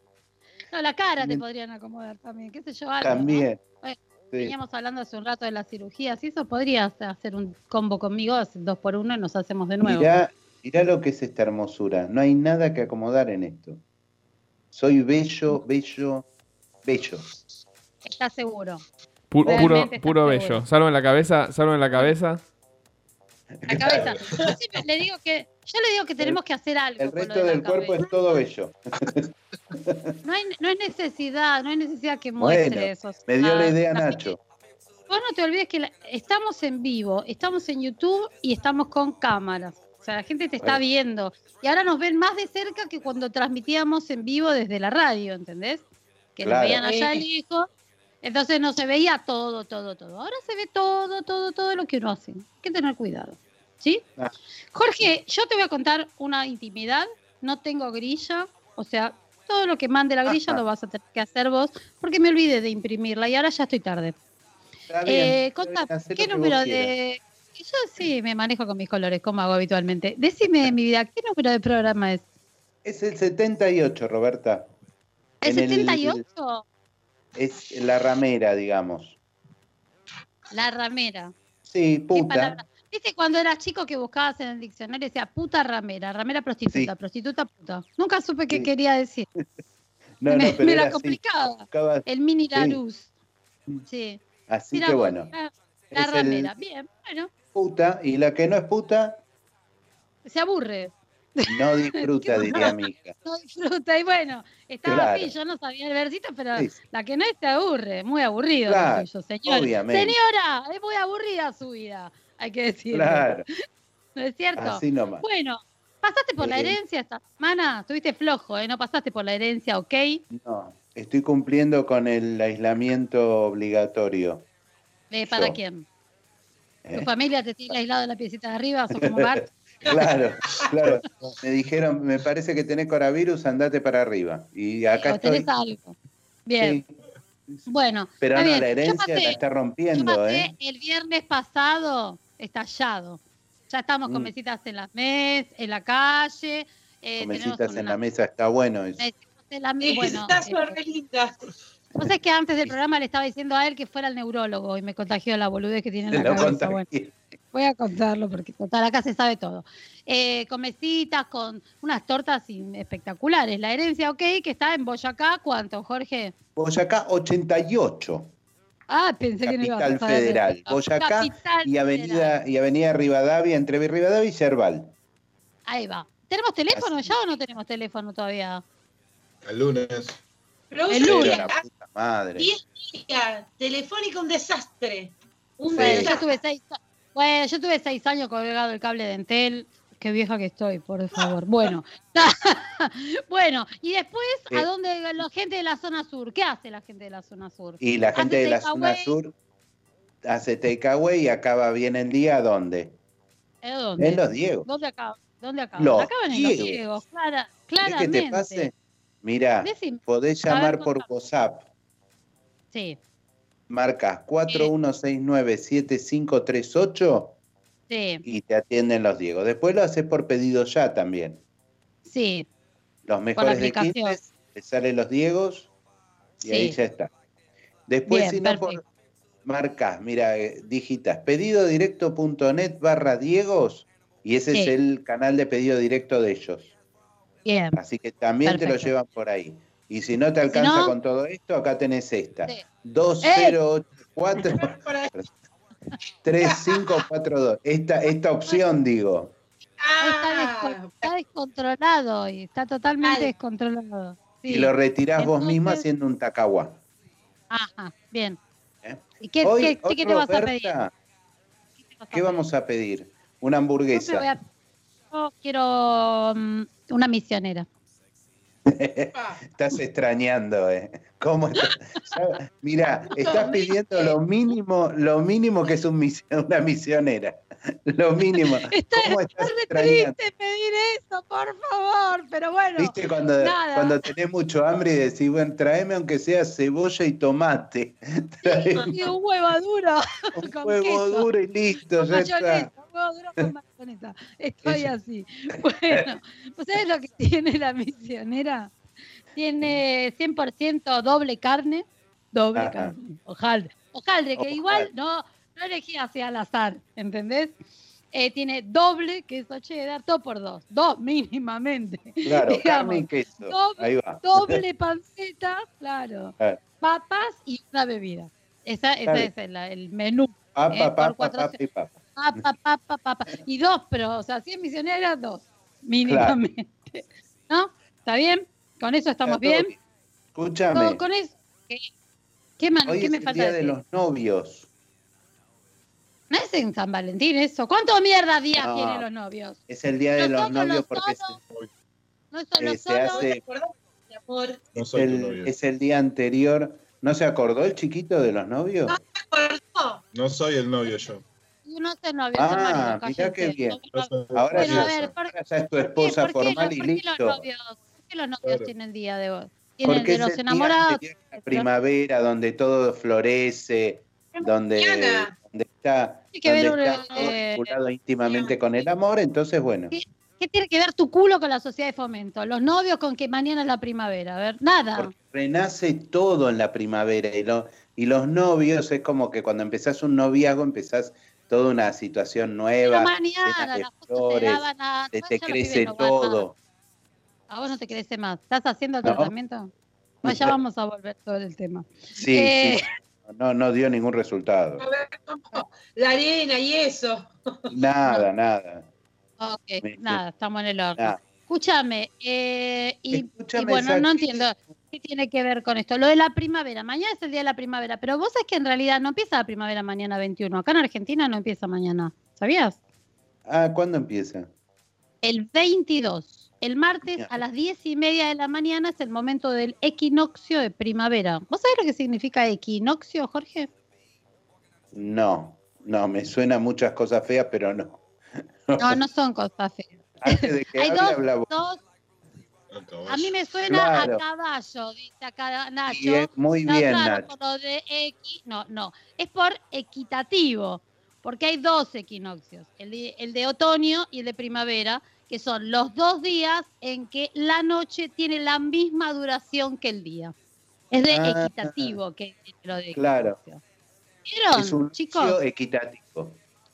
No, la cara te podrían acomodar también, qué sé yo, algo, ¿no? También. Veníamos hablando hace un rato de las cirugías y eso podrías hacer un combo conmigo, dos por uno y nos hacemos de nuevo. Mirá, mirá lo que es esta hermosura. No hay nada que acomodar en esto. Soy bello, bello, bello. ¿Estás seguro? Pu- Realmente puro estás puro seguro. bello. Salvo en la cabeza, salvo en la cabeza. La cabeza. Yo siempre le digo que, yo le digo que tenemos que hacer algo. El con lo resto del cuerpo cabeza. es todo bello. No hay, no hay necesidad, no hay necesidad que muestre Bueno, eso. Me dio la idea Nacho. Vos no te olvides que la- estamos en vivo, estamos en YouTube y estamos con cámaras. O sea, la gente te está Bueno. viendo. Y ahora nos ven más de cerca que cuando transmitíamos en vivo desde la radio, ¿entendés? Que nos Claro. veían allá lejos. Entonces no se veía todo, todo, todo. Ahora se ve todo, todo, todo lo que uno hace. Hay que tener cuidado. ¿Sí? Ah. Jorge, yo te voy a contar una intimidad. No tengo grilla. O sea, todo lo que mande la grilla Ajá. lo vas a tener que hacer vos. Porque me olvidé de imprimirla y ahora ya estoy tarde. Está bien, Eh, está contame, bien, hacé ¿qué número de.? Yo sí me manejo con mis colores, como hago habitualmente. Decime, mi vida, ¿qué número de programa es? Es el 78, Roberta. ¿El En el- 78? Es la ramera, digamos. La ramera. Sí, ¿Qué puta. ¿Viste cuando eras chico que buscabas en el diccionario decía puta ramera, ramera prostituta, Sí. prostituta puta? Nunca supe qué Sí. quería decir. No, no, me, pero me era la El mini Sí. Larus. Sí. Así que bueno, La, la el- ramera. Bien, bueno, puta, y la que no es puta, se aburre. no disfruta, diría mi hija. no disfruta. Y bueno, estaba Claro. así, yo no sabía el versito, pero Sí. la que no es te aburre, muy aburrido Claro, señor. obviamente. Señora, es muy aburrida su vida, hay que decirlo. Claro, ¿No es cierto? así nomás. Bueno, ¿pasaste por la Eh. herencia esta semana? Estuviste flojo, ¿eh? No pasaste por la herencia, ¿ok? No, estoy cumpliendo con el aislamiento obligatorio. Eh, ¿Para Yo. quién? ¿eh? ¿Tu familia te tiene aislado en la piecita de arriba? ¿Sos como Bart? Claro, claro. Me dijeron, me parece que tenés coronavirus, andate para arriba. Y acá estoy. tenés algo. Bien, Sí, bueno. Pero no, bien. la herencia pasé- la está yo rompiendo, pasé ¿eh? el viernes pasado estallado. Ya estamos con Mm. mesitas en las mesas, en la calle. Eh, Con mesitas en una- la mesa está bueno eso. en la bueno, lindas. vos sabés que antes del programa le estaba diciendo a él que fuera al neurólogo y me contagió la boludez que tiene en la cabeza. Bueno, voy a contarlo porque total, acá se sabe todo. Eh, con mesitas, con unas tortas espectaculares. La herencia, ok, que está en Boyacá, ¿cuánto, Jorge? Boyacá 88 Ah, pensé que no iba a Capital pasar de- Federal. Boyacá Capital y Federal. Avenida, y Avenida Rivadavia, entre Rivadavia y Cerval. Ahí va. ¿Tenemos teléfono Así. ya o no tenemos teléfono todavía? El lunes. Pero El lunes. la puta madre. Diez días, telefónica un desastre. Un Sí. Bueno, yo desastre. tuve seis, bueno, yo tuve seis años colgado el cable de Entel. Qué vieja que estoy, por favor. Bueno, bueno, y después, ¿a Eh. dónde la gente de la zona sur? ¿Qué hace la gente de la zona sur? Y la gente de la zona sur hace takeaway y acaba bien el día, ¿dónde? ¿Eh, ¿Dónde? En los Diegos. ¿Dónde acaba? ¿Dónde acaba? Los Acaban en los Diegos. Clara, ¿Querés que claramente. te pase? Mira, Decime. podés A ver, llamar por. WhatsApp. Sí, Marcas 4169-7538 sí, y te atienden los Diegos. Después lo haces por pedido ya también. sí, Los mejores de aplicación. Quilmes, te salen los Diegos y Sí. ahí ya está. Después, Bien, si no, por, marcas, mira, eh, digitas pedidodirecto.net barra Diegos y ese es el canal de pedido directo de ellos. bien. Así que también te lo llevan por ahí. Y si no te alcanza no- con todo esto, acá tenés esta. Sí. 2084 Por ahí. 3542. Esta, esta opción, digo. Está, Ah, está descontrolado y está totalmente descontrolado. Sí. Y lo retirás vos misma haciendo un tacahuá. Ajá, bien. ¿Eh? ¿Y qué, Hoy, qué- qué- qué te vas a pedir? ¿Qué, te vas a ¿Qué vamos a pedir? Una? Yo, hamburguesa. a- yo quiero mm, una misionera. Estás extrañando, ¿eh? ¿Cómo estás? Mira, estás pidiendo lo mínimo, lo mínimo que es un una misionera. Lo mínimo. Está, ¿Cómo está estás re triste pedir eso, por favor, pero bueno. ¿Viste cuando, nada. cuando tenés mucho hambre y decís, bueno, tráeme aunque sea cebolla y tomate? Traeme un huevo duro un con huevo queso. duro y listo, con ya está. mayonesa, un huevo duro con mayonesa. Estoy así. Bueno, ¿vos sabés lo que tiene la misionera? Tiene 100% doble carne, doble Ajá. carne, hojaldre. Hojaldre, que igual no, no elegí hacia al azar, ¿entendés? Eh, tiene doble queso cheddar, dos por dos, dos mínimamente. Claro, Digamos, carne y queso. doble- Ahí va. Doble panceta, claro. Claro. Papas y una bebida. Esa, esa bien. es el, el menú. eh, Papa, por papa, papa y papa. Papa, papa, papa. Y dos, pero, o sea, 100 misioneras, dos, mínimamente. ¿No? ¿Está bien? ¿Con eso estamos todo bien? Escúchame, Con, con eso. ¿Qué, qué, man- hoy qué es me el falta día de los novios. No es en San Valentín eso. ¿Cuántos mierda días No. tienen los novios? Es el día de No los novios los porque es, solos. No solo Eh, se solo. hace-. No es soy el, es el día anterior. ¿No se acordó el chiquito de los novios? No. ¿Te acordás? No soy el novio yo. Es el novio, Ah, marido, mirá qué bien. No, No no, soy- Ahora Bueno, ver, ¿por- ahora ya es tu ¿Por qué- esposa por qué formal los- y por qué listo. los novios, por qué los novios Claro. tienen día de hoy? Tienen Porque de los enamorados. la primavera, donde todo florece, donde está, que ver un, está eh, vinculado íntimamente con el amor, entonces bueno. ¿Qué tiene que ver tu culo con la sociedad de fomento? Los novios con que mañana es la primavera. A ver, nada. Porque renace todo en la primavera y, lo- y los novios es como que cuando empezás un noviazgo empezás toda una situación Pero nueva, mañana las te flores, daban a... se ya te los crece no todo. A vos no te crece más. ¿Estás haciendo el No. tratamiento? Pues ya vamos a volver sobre el tema. Sí, Eh, sí, no, no dio ningún resultado. A ver, ¿cómo? La arena y eso. Nada, nada. Ok, Me- nada, estamos en el horno. nada. Escúchame, eh, y, bueno, no entiendo qué tiene que ver con esto. Lo de la primavera, mañana es el día de la primavera, pero vos sabés que en realidad no empieza la primavera mañana 21. Acá en Argentina no empieza mañana, ¿sabías? Ah, ¿cuándo empieza? El 22. El martes a las 10 y media de la mañana es el momento del equinoccio de primavera. ¿Vos sabés lo que significa equinoccio, Jorge? No, no, me suena muchas cosas feas, pero no. No, no son cosas feas. Antes de que Hay hable, dos, habla vos. dos- A mí me suena Claro. a caballo, dice acá Nacho. Muy No, bien, claro, Nacho. lo de equi, no, no, es por equitativo, porque hay dos equinoccios, el de, el de otoño y el de primavera, que son los dos días en que la noche tiene la misma duración que el día. Es de Ah. equitativo que es lo de Claro. ¿Vieron, Es un chicos? equitativo.